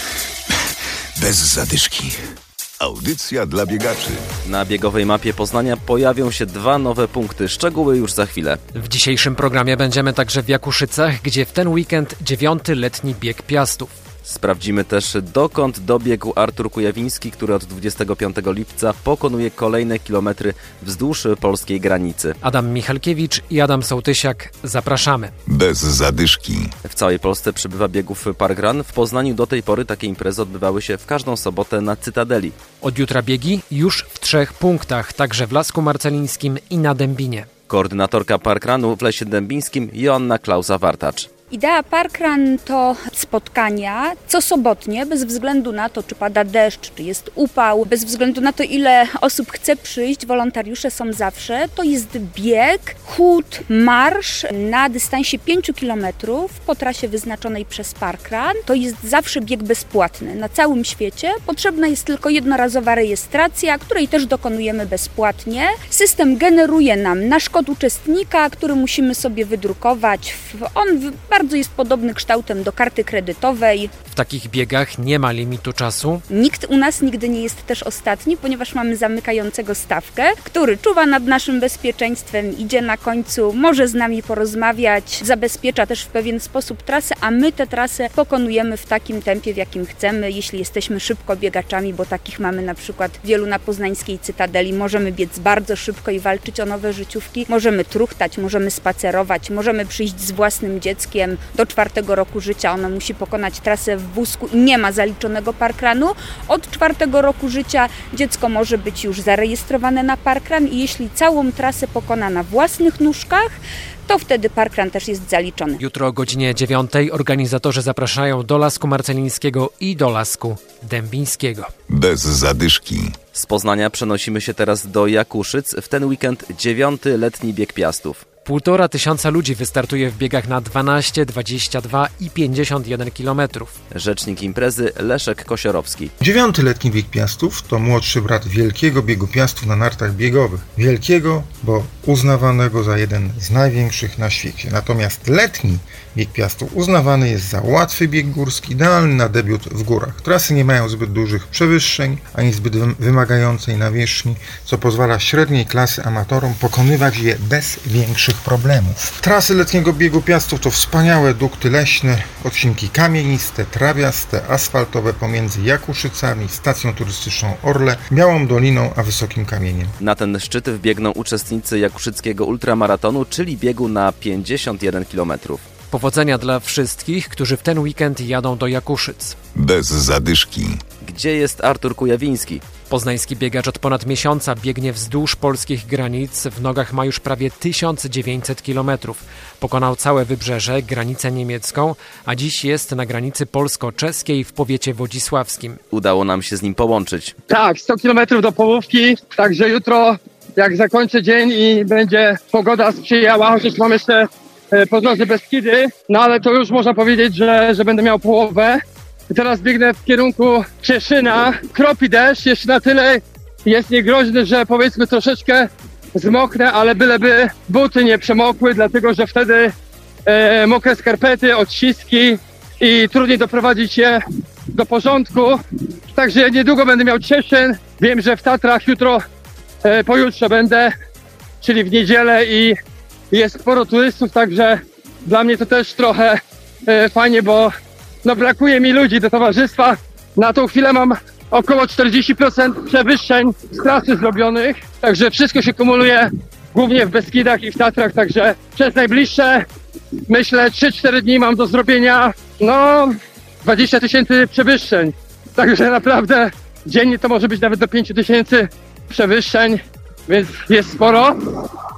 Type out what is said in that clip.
Bez zadyszki. Audycja dla biegaczy. Na biegowej mapie Poznania pojawią się dwa nowe punkty. Szczegóły już za chwilę. W dzisiejszym programie będziemy także w Jakuszycach, gdzie w ten weekend dziewiąty letni bieg Piastów. Sprawdzimy też dokąd dobiegł Artur Kujawiński, który od 25 lipca pokonuje kolejne kilometry wzdłuż polskiej granicy. Adam Michalkiewicz i Adam Sołtysiak. Zapraszamy. Bez zadyszki. W całej Polsce przybywa biegów parkrun. W Poznaniu do tej pory takie imprezy odbywały się w każdą sobotę na Cytadeli. Od jutra biegi już w trzech punktach, także w Lasku Marcelińskim i na Dębinie. Koordynatorka parkrunu w Lesie Dębińskim Joanna Klausa-Wartacz. Idea Parkrun to spotkania co sobotnie, bez względu na to, czy pada deszcz, czy jest upał, bez względu na to, ile osób chce przyjść, wolontariusze są zawsze. To jest bieg, chód, marsz na dystansie 5 km po trasie wyznaczonej przez Parkrun. To jest zawsze bieg bezpłatny na całym świecie. Potrzebna jest tylko jednorazowa rejestracja, której też dokonujemy bezpłatnie. System generuje nam nasz kod uczestnika, który musimy sobie wydrukować. On bardzo bardzo jest podobny kształtem do karty kredytowej. W takich biegach nie ma limitu czasu. Nikt u nas nigdy nie jest też ostatni, ponieważ mamy zamykającego stawkę, który czuwa nad naszym bezpieczeństwem, idzie na końcu, może z nami porozmawiać, zabezpiecza też w pewien sposób trasę, a my tę trasę pokonujemy w takim tempie, w jakim chcemy, jeśli jesteśmy szybko biegaczami, bo takich mamy na przykład wielu na poznańskiej Cytadeli. Możemy biec bardzo szybko i walczyć o nowe życiówki, możemy truchtać, możemy spacerować, możemy przyjść z własnym dzieckiem, do czwartego roku życia ono musi pokonać trasę w wózku i nie ma zaliczonego parkranu. Od czwartego roku życia dziecko może być już zarejestrowane na parkran i jeśli całą trasę pokona na własnych nóżkach, to wtedy parkran też jest zaliczony. Jutro o godzinie 9 organizatorzy zapraszają do Lasku Marcelińskiego i do Lasku Dębińskiego. Bez zadyszki. Z Poznania przenosimy się teraz do Jakuszyc. W ten weekend dziewiąty letni bieg Piastów. Półtora tysiąca ludzi wystartuje w biegach na 12, 22 i 51 km. Rzecznik imprezy Leszek Kosiorowski. Dziewiąty letni bieg Piastów to młodszy brat wielkiego biegu Piastów na nartach biegowych. Wielkiego, bo uznawanego za jeden z największych na świecie. Natomiast letni bieg Piastów uznawany jest za łatwy bieg górski, idealny na debiut w górach. Trasy nie mają zbyt dużych przewyższeń, ani zbyt wymagającej nawierzchni, co pozwala średniej klasy amatorom pokonywać je bez większych problemów. Trasy letniego biegu Piastów to wspaniałe dukty leśne, odcinki kamieniste, trawiaste, asfaltowe pomiędzy Jakuszycami, stacją turystyczną Orle, Białą Doliną a Wysokim Kamieniem. Na ten szczyt wbiegną uczestnicy Jakuszyckiego Ultramaratonu, czyli biegu na 51 km. Powodzenia dla wszystkich, którzy w ten weekend jadą do Jakuszyc. Bez zadyszki. Gdzie jest Artur Kujawiński? Poznański biegacz od ponad miesiąca biegnie wzdłuż polskich granic. W nogach ma już prawie 1900 km. Pokonał całe wybrzeże, granicę niemiecką, a dziś jest na granicy polsko-czeskiej w powiecie wodzisławskim. Udało nam się z nim połączyć. Tak, 100 km do połówki, także jutro jak zakończę dzień i będzie pogoda sprzyjała, chociaż mam jeszcze po drodze Beskidy, no ale to już można powiedzieć, że, że będę miał połowę. Teraz biegnę w kierunku Cieszyna. Kropi deszcz, jeszcze na tyle jest niegroźny, że powiedzmy troszeczkę zmoknę, ale byleby buty nie przemokły, dlatego że wtedy e, mokre skarpety, odciski i trudniej doprowadzić je do porządku. Także niedługo będę miał Cieszyn. Wiem, że w Tatrach jutro, e, pojutrze będę, czyli w niedzielę i jest sporo turystów, także dla mnie to też trochę e, fajnie, bo no brakuje mi ludzi do towarzystwa. Na tą chwilę mam około 40% przewyższeń z trasy zrobionych, także wszystko się kumuluje głównie w Beskidach i w Tatrach, także przez najbliższe myślę 3-4 dni mam do zrobienia no 20 tysięcy przewyższeń. Także naprawdę dziennie to może być nawet do 5 tysięcy przewyższeń, więc jest sporo.